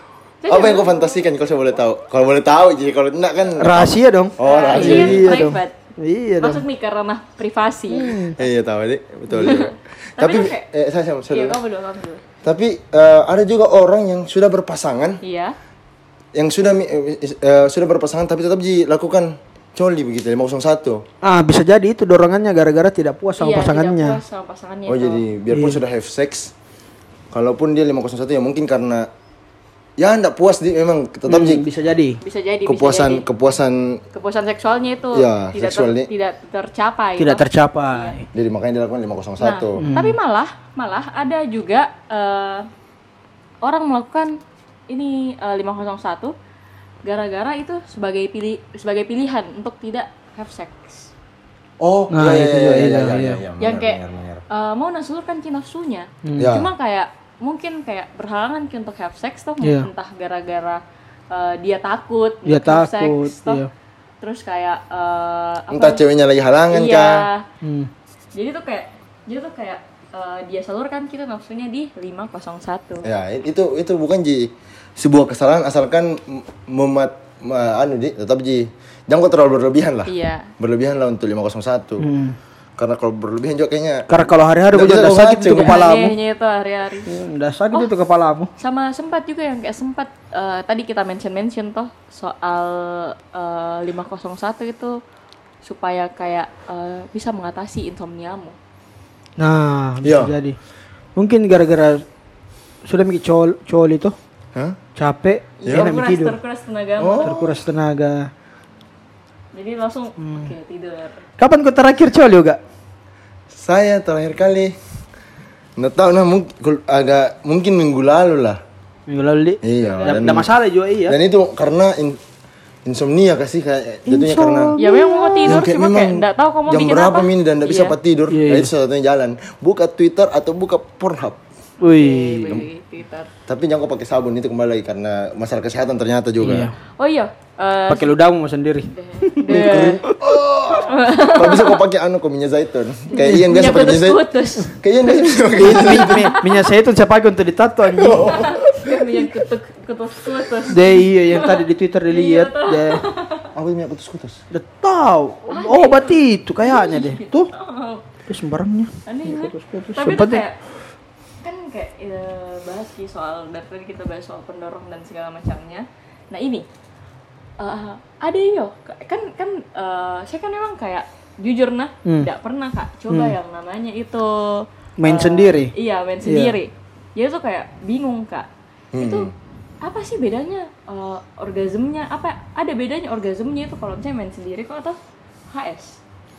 Apa yang kau fantasikan kalau saya boleh tahu? Kalau boleh tahu jadi kalau enggak kan Rahasia dong. Oh, rahasia. Ian Iya dong. private Iya dong. Hmm, maksud nih karena privasi Iya tahu deh, betul juga. Tapi Tapi tuh kayak- eh saya saya- saya iya dulu. kamu dulu kamu dulu Tapi eh, ada juga orang yang sudah berpasangan, iya yang sudah mi- eh, eh, sudah berpasangan tapi tetap dilakukan coli begitu 501. Ah, bisa jadi itu dorongannya gara-gara tidak puas sama Iya, tidak pasangannya. puas sama pasangannya Oh itu. jadi Iya. biarpun sudah have sex, kalaupun dia 501 ya mungkin karena ya enggak puas dia memang tetap Hmm, jadi bisa jadi. bisa jadi bisa kepuasan jadi. kepuasan kepuasan seksualnya itu Iya, tidak ter- seksualnya. tidak tercapai Tidak Hmm. toh. tercapai. jadi makanya dilakukan 501. Nah, tapi malah malah ada juga eh, orang melakukan ini eh, 501 gara-gara itu sebagai pilih sebagai pilihan untuk tidak have sex Oh, Nah, iya, itu iya, juga, iya, iya, iya, iya, iya. iya, Hmm. yang benar, kayak benar, benar. eh, mau nasulkan cinta nafsunya Hmm. Ya. cuma kayak mungkin kayak berhalangan ki untuk have sex tuh Iya. entah gara-gara eh, dia takut Dia untuk have takut, sex, toh. iya. terus kayak eh, apa Entah nih? ceweknya lagi halangan iya. kah? Hmm. Jadi tuh kayak jadi tuh kayak eh, dia salurkan kita nafsunya di 501. Ya, i- itu itu bukan ji sebuah kesalahan asalkan m- memat ma- anu ji tetap ji. Jangan kau terlalu berlebihan lah. Iya. Berlebihan lah untuk 501. Hmm. Karena kalau berlebihan juga kayaknya Karena kalau hari-hari Nggak udah bisa udah ada sakit satu. itu kepalamu. Hmm, Anehnya Iya, itu hari-hari. Udah sakit Oh. itu kepalamu. Sama sempat juga yang kayak sempat eh, tadi kita mention-mention toh soal eh, 501 itu supaya kayak eh, bisa mengatasi insomniamu. Nah, Iya. bisa jadi. Mungkin gara-gara sudah mikir col col itu Hah? capek, Iya, enak terkuras, tidur, terkuras tenagamu. Oh. terkuras tenaga. Jadi langsung Hmm. oke tidur. Kapan kau terakhir col juga? Saya terakhir kali nggak tahu nah mung- kul- agak mungkin minggu lalu lah. Minggu lalu Li. Iya. Ada masalah juga iya. Dan itu karena in- insomnia kasih kayak jatuhnya karena Ya memang mau tidur Yang kayak cuma kayak enggak tahu kamu jam bikin berapa apa. min dan enggak bisa Iya. apa tidur. Iya, Nah, iya. itu satu satunya jalan. Buka Twitter atau buka Pornhub. Wih. Wih, Twitter. Tapi jangan kau pakai sabun itu kembali lagi karena masalah kesehatan ternyata juga. Iya. Oh iya, eh, Pakai ludahmu sendiri. the- Kalau bisa kau pakai anu kau minyak zaitun. Kayak Ian biasa minyak pakai minyak zaitun. putus-putus. Kayak Ian biasa pakai Itu min- min- minyak zaitun saya pakai untuk ditato anjing. minyak kutuk- kutus-putus. Deh iya yang tadi di Twitter dilihat deh. Aku minyak kutus-kutus. Udah tahu. Oh, obat itu kayaknya deh. Tuh. Itu sembarangnya. Aneh kan? Kutus-kutus. Tapi itu Sempat deh. kayak kan kayak eh, bahas sih soal dari tadi kita bahas soal pendorong dan segala macamnya. Nah ini eh, ada yo kan kan eh, saya kan memang kayak jujur nah Hmm. tidak pernah kak coba yang namanya itu Main eh, sendiri? iya main sendiri jadi tuh kayak bingung kak Hmm. itu apa sih bedanya eh, orgasmenya apa ada bedanya orgasmenya itu kalau misalnya main sendiri kok atau HS